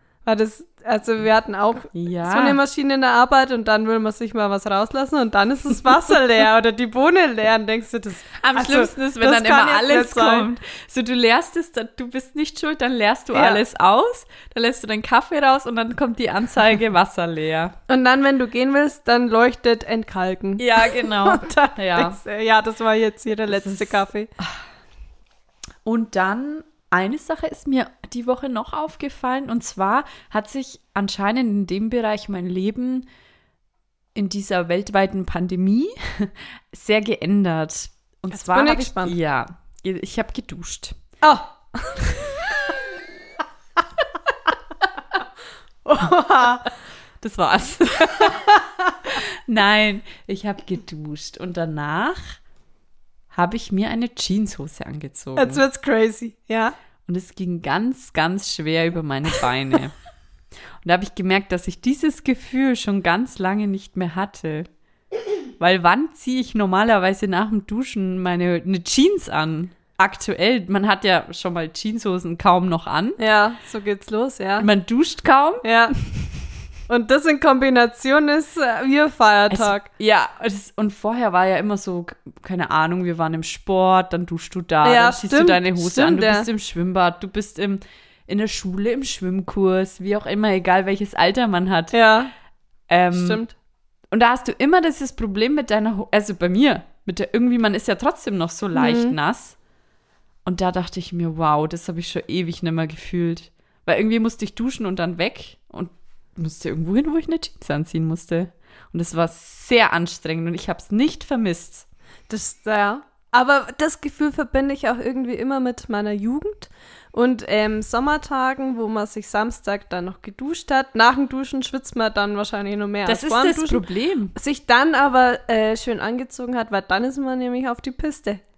War das, also wir hatten auch Ja. so eine Maschine in der Arbeit und dann will man sich mal was rauslassen und dann ist das Wasser leer oder die Bohne leer und denkst du, das Am also, schlimmsten ist, wenn das dann kann immer jetzt alles nicht sein. kommt. So, du lehrst es, dann- du bist nicht schuld, dann leerst du Ja. alles aus, dann lässt du deinen Kaffee raus und dann kommt die Anzeige Wasser leer. Und dann, wenn du gehen willst, dann leuchtet Entkalken. Ja, genau. Und dann ja. denkst du, ja, das war jetzt hier der Das letzte ist- Kaffee. Und dann eine Sache ist mir die Woche noch aufgefallen und zwar hat sich anscheinend in dem Bereich mein Leben in dieser weltweiten Pandemie sehr geändert. Und Jetzt zwar bin ich hab gespannt. ich ja, ich habe geduscht. Oh. Oha. Das war's. Nein, ich habe geduscht und danach habe ich mir eine Jeanshose angezogen. Jetzt wird's crazy. Ja. und es ging ganz, ganz schwer über meine Beine. und da habe ich gemerkt, dass ich dieses Gefühl schon ganz lange nicht mehr hatte. Weil wann ziehe ich normalerweise nach dem Duschen meine eine Jeans an? Aktuell, man hat ja schon mal Jeanshosen kaum noch an. Ja, so geht's los, ja. Man duscht kaum. Ja. Und das in Kombination ist äh, wie ein Feiertag. Es, ja, es, und vorher war ja immer so, keine Ahnung, wir waren im Sport, dann duschst du da, Ja, dann ziehst du stimmt, deine Hose an, stimmt, du ja. bist im Schwimmbad, du bist im, in der Schule, im Schwimmkurs, wie auch immer, egal welches Alter man hat. ja, Ähm, stimmt. Und da hast du immer dieses Problem mit deiner, Ho also bei mir, mit der, irgendwie, man ist ja trotzdem noch so leicht Mhm. nass. Und da dachte ich mir, wow, das habe ich schon ewig nicht mehr gefühlt. Weil irgendwie musste ich duschen und dann weg und musste irgendwo hin, wo ich eine Jeans anziehen musste. Und es war sehr anstrengend und ich habe es nicht vermisst. Das, ja. Aber das Gefühl verbinde ich auch irgendwie immer mit meiner Jugend und ähm, Sommertagen, wo man sich Samstag dann noch geduscht hat. Nach dem Duschen schwitzt man dann wahrscheinlich noch mehr. als Das ist vor dem das Duschen. Problem. Sich dann aber äh, schön angezogen hat, weil dann ist man nämlich auf die Piste.